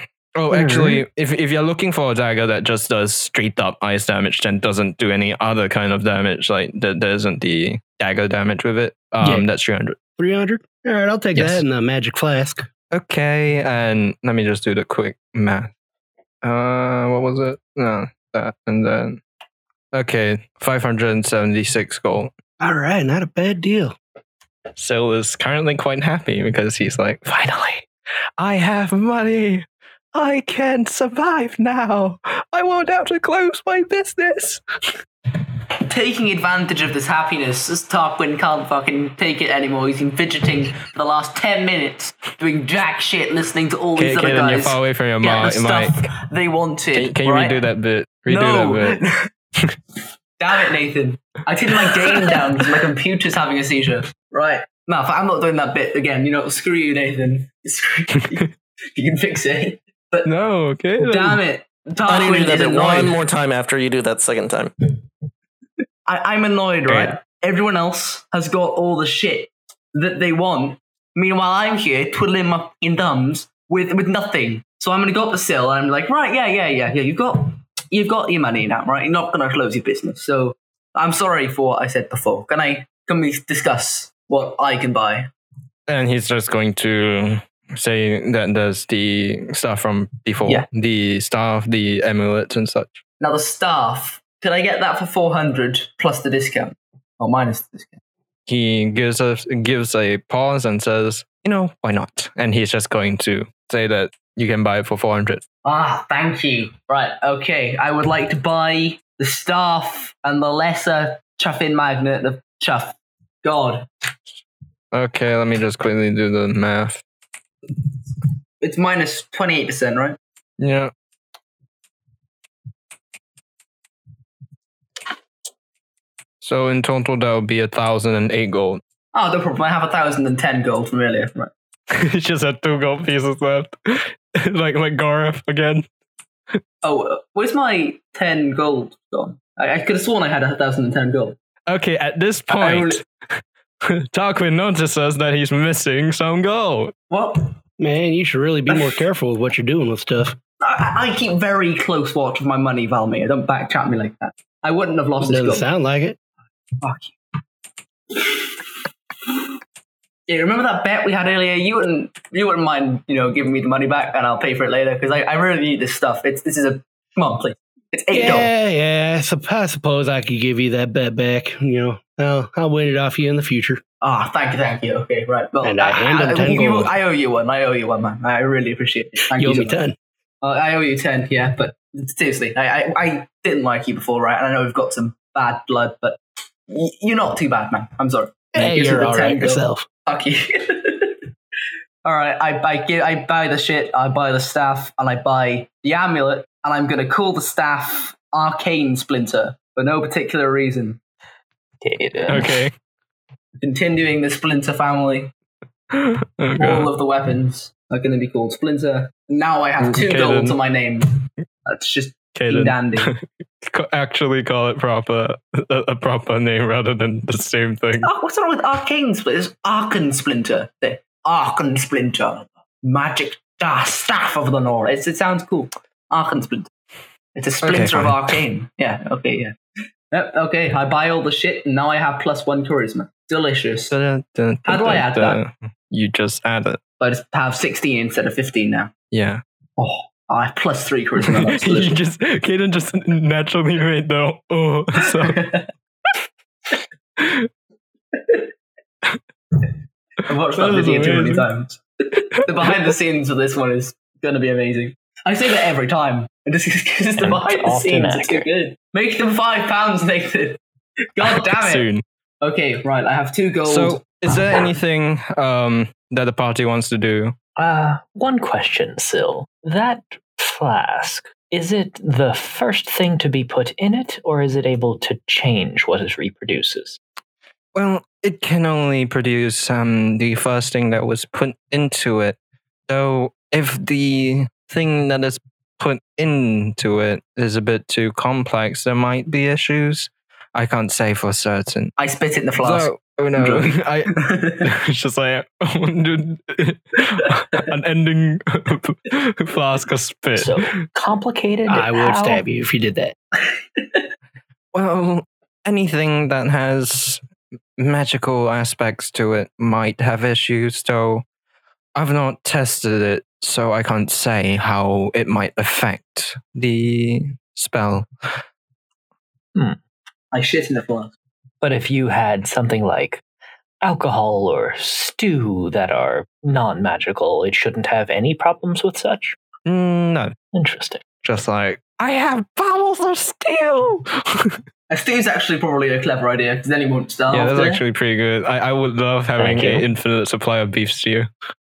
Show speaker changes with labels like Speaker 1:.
Speaker 1: Oh, actually, if, if you're looking for a dagger that just does straight up ice damage and doesn't do any other kind of damage, like that there isn't the dagger damage with it, um,
Speaker 2: Yeah.
Speaker 1: that's 300.
Speaker 2: 300? All right, I'll take
Speaker 1: Yes.
Speaker 2: that and the magic flask.
Speaker 1: Okay, and let me just do the quick math. Uh, what was it? No, that and then. Okay, 576 gold.
Speaker 2: All right, not a bad deal.
Speaker 1: Syl is currently quite happy because he's like, finally, I have money. I can survive now. I won't have to close my business.
Speaker 3: Taking advantage of this happiness, this Tarquin can't fucking take it anymore. He's been fidgeting for the last 10 minutes, doing jack shit, listening to all these other
Speaker 1: Kaden, you're
Speaker 3: guys.
Speaker 1: far away from your
Speaker 3: Get the
Speaker 1: mic.
Speaker 3: stuff
Speaker 1: mic.
Speaker 3: they wanted.
Speaker 1: Can, can you
Speaker 3: right?
Speaker 1: redo that bit? Redo that bit.
Speaker 3: no. Damn it, Nathan. I turned my game down because my computer's having a seizure. Right. No, I'm not doing that bit again. You know, screw you, Nathan. Screw you. you can fix it.
Speaker 1: No, okay.
Speaker 3: Damn it.
Speaker 4: I need to
Speaker 3: Darwin
Speaker 4: do that
Speaker 3: is
Speaker 4: bit one
Speaker 3: annoyed.
Speaker 4: more time after you do that second time.
Speaker 3: I, I'm annoyed, right? Everyone else has got all the shit that they want. Meanwhile, I'm here twiddling my fucking thumbs with, with nothing. So I'm gonna go up the sill and I'm like, right, yeah, yeah, yeah, yeah. You've got you've got your money now, right? You're not gonna close your business. So I'm sorry for what I said before. Can I can we discuss what I can buy?
Speaker 1: And he's just going to say that there's the stuff from before,
Speaker 3: Yeah.
Speaker 1: the staff, the amulets and such.
Speaker 3: Now the staff, can I get that for four hundred plus the discount? Or minus the discount.
Speaker 1: he gives us gives a pause and says, "You know, why not?" And he's just going to say that you can buy it for four hundred.
Speaker 3: Ah, thank you. Right, okay. I would like to buy the staff and the lesser chuffin magnet, the chuff. God,
Speaker 1: Okay, let me just quickly do the math.
Speaker 3: it's minus 28%, right?
Speaker 1: Yeah. So in total, that would be a thousand and eight gold.
Speaker 3: Oh, no problem. I have 1,010 gold from earlier. Right.
Speaker 1: It's just had two gold pieces left, like like Gareth again.
Speaker 3: Oh, uh, where's my 10 gold gone? I, I could have sworn I had 1,010 gold.
Speaker 1: Okay, at this
Speaker 3: I- I only-
Speaker 1: point, Tarquin notices that he's missing some gold.
Speaker 3: What?
Speaker 2: Man, you should really be more careful with what you're doing with stuff.
Speaker 3: I, I keep very close watch of my money, Valmir. Don't backchat me like that. I wouldn't have lost this
Speaker 2: Doesn't
Speaker 3: gold.
Speaker 2: sound like it.
Speaker 3: Yeah, remember that bet we had earlier? You wouldn't, you wouldn't mind, you know, giving me the money back, and I'll pay for it later because I, I really need this stuff. It's this is a come on, please. It's eight dollars.
Speaker 2: Yeah, yeah. I sup- I suppose I could give you that bet back. You know, I'll, I'll win it off you in the future.
Speaker 3: Ah, thank you, thank you. Okay, right. Well,
Speaker 2: And I hand him 10
Speaker 3: you- you-
Speaker 2: gold.
Speaker 3: I owe you one. I owe you one, man. I really appreciate it. Thank
Speaker 2: You
Speaker 3: you.
Speaker 2: owe me
Speaker 3: so much.
Speaker 2: ten.
Speaker 3: Uh, I owe you ten. Yeah, but seriously, I, I I didn't like you before, right? And I know we've got some bad blood, but y- you're not too bad, man. I'm sorry.
Speaker 2: Hey,
Speaker 3: Here's
Speaker 2: you're
Speaker 3: the
Speaker 2: all
Speaker 3: 10
Speaker 2: right
Speaker 3: gold.
Speaker 2: yourself.
Speaker 3: Fuck you. all right, I, I, give, I buy the shit, I buy the staff, and I buy the amulet, and I'm going to call the staff Arcane Splinter for no particular reason.
Speaker 5: Data.
Speaker 1: Okay.
Speaker 3: Continuing the Splinter family,
Speaker 1: Oh, God.
Speaker 3: all of the weapons are going to be called Splinter. Now I have two
Speaker 1: Okay,
Speaker 3: gold
Speaker 1: then.
Speaker 3: to my name. That's just been
Speaker 1: Caden.
Speaker 3: dandy.
Speaker 1: Co- Actually, call it proper a, a proper name rather than the same thing.
Speaker 3: Oh, what's wrong with Arcane Splinter? It's Arcan Splinter. The Arcan Splinter. Magic da- Staff of the North. It's, it sounds cool. Arcan Splinter. It's a splinter of
Speaker 1: fine.
Speaker 3: Arcane. Yeah, okay, yeah. Yep, okay, I buy all the shit and now I have plus one charisma. Delicious.
Speaker 1: How do
Speaker 3: How do I add
Speaker 1: You just add it.
Speaker 3: I just have 16 instead of 15 now.
Speaker 1: Yeah.
Speaker 3: Oh, I have plus three charisma. That's
Speaker 1: you
Speaker 3: delicious.
Speaker 1: just Kaden just naturally made the oh so
Speaker 3: I've watched that,
Speaker 1: That is
Speaker 3: video too many
Speaker 1: amazing.
Speaker 3: times. the behind the scenes of this one is going to be amazing. I say that every time. And just because the
Speaker 5: And
Speaker 3: behind the
Speaker 5: often
Speaker 3: scenes is too good. Make them five pounds, Nathan. God damn it.
Speaker 1: soon.
Speaker 3: Okay, right. I have two gold.
Speaker 1: So is there anything um that the party wants to do?
Speaker 5: Uh, one question, Sil. That flask, is it the first thing to be put in it, or is it able to change what it reproduces?
Speaker 1: Well, it can only produce um, the first thing that was put into it. So if the thing that is put into it is a bit too complex, there might be issues. I can't say for certain.
Speaker 3: I spit in the flask.
Speaker 1: So, oh no,
Speaker 3: Blood.
Speaker 1: I. It's just like dude, an ending flask of spit.
Speaker 5: So complicated.
Speaker 2: I would
Speaker 5: How-
Speaker 2: stab you if you did that.
Speaker 1: Well, anything that has magical aspects to it might have issues, though I've not tested it, so I can't say how it might affect the spell.
Speaker 3: I shit in the flask.
Speaker 5: But if you had something like alcohol or stew that are non magical, it shouldn't have any problems with such.
Speaker 1: Mm, No,
Speaker 5: Interesting.
Speaker 1: just like, I have bowels of steel!
Speaker 3: A stew's actually probably a clever idea because then he won't starve.
Speaker 1: yeah, that's
Speaker 3: there.
Speaker 1: actually pretty good. I, I would love having
Speaker 5: Thank you.
Speaker 1: an infinite supply of beef stew.